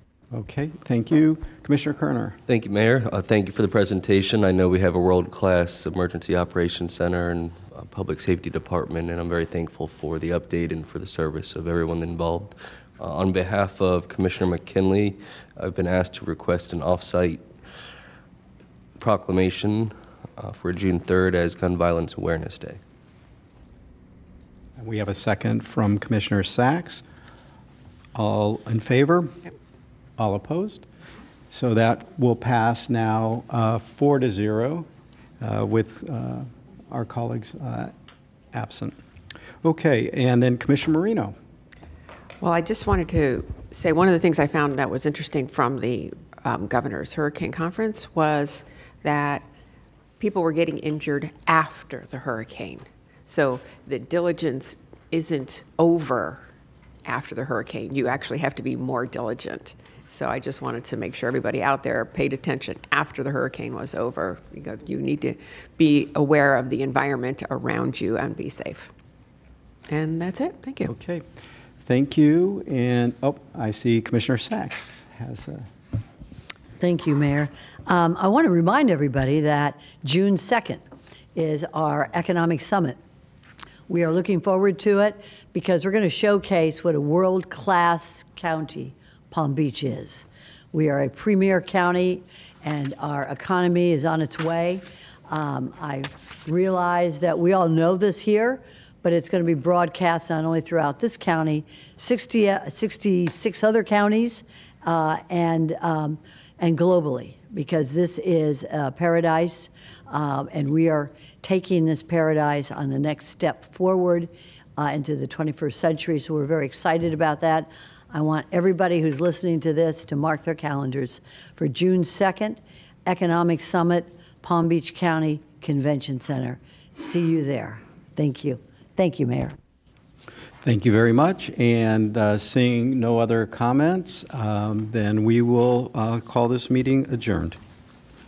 Okay, thank you. Commissioner Kerner? Thank you, Mayor. Uh, Thank you for the presentation. I know we have a world-class Emergency Operations Center and uh, Public Safety Department, and I'm very thankful for the update and for the service of everyone involved. Uh, On behalf of Commissioner McKinlay, I've been asked to request an off-site proclamation uh, for June 3rd as Gun Violence Awareness Day. We have a second from Commissioner Sachs. All in favor? All opposed? So that will pass now uh, four to zero uh, with uh, our colleagues uh, absent. Okay, and then Commissioner Marino. Well, I just wanted to say, one of the things I found that was interesting from the um, governor's hurricane conference was that people were getting injured after the hurricane. So the diligence isn't over after the hurricane. You actually have to be more diligent. So I just wanted to make sure everybody out there paid attention after the hurricane was over. You go- You need to be aware of the environment around you and be safe. And that's it. Thank you. Okay, thank you. And, oh, I see Commissioner Sachs has a, Thank you, Mayor. Um, I want to remind everybody that June 2nd is our Economic Summit. We are looking forward to it because we're going to showcase what a world-class county Palm Beach is. We are a premier county, and our economy is on its way. Um, I realize that we all know this here, but it's going to be broadcast not only throughout this county, 60, uh, 66 other counties, uh, and, um, and globally, because this is paradise, um, and we are taking this paradise on the next step forward uh, into the 21st century, so we're very excited about that. I want everybody who's listening to this to mark their calendars for June 2nd, Economic Summit, Palm Beach County Convention Center. See you there. Thank you. Thank you, Mayor. thank you very much. And uh, seeing no other comments, um, then we will uh, call this meeting adjourned,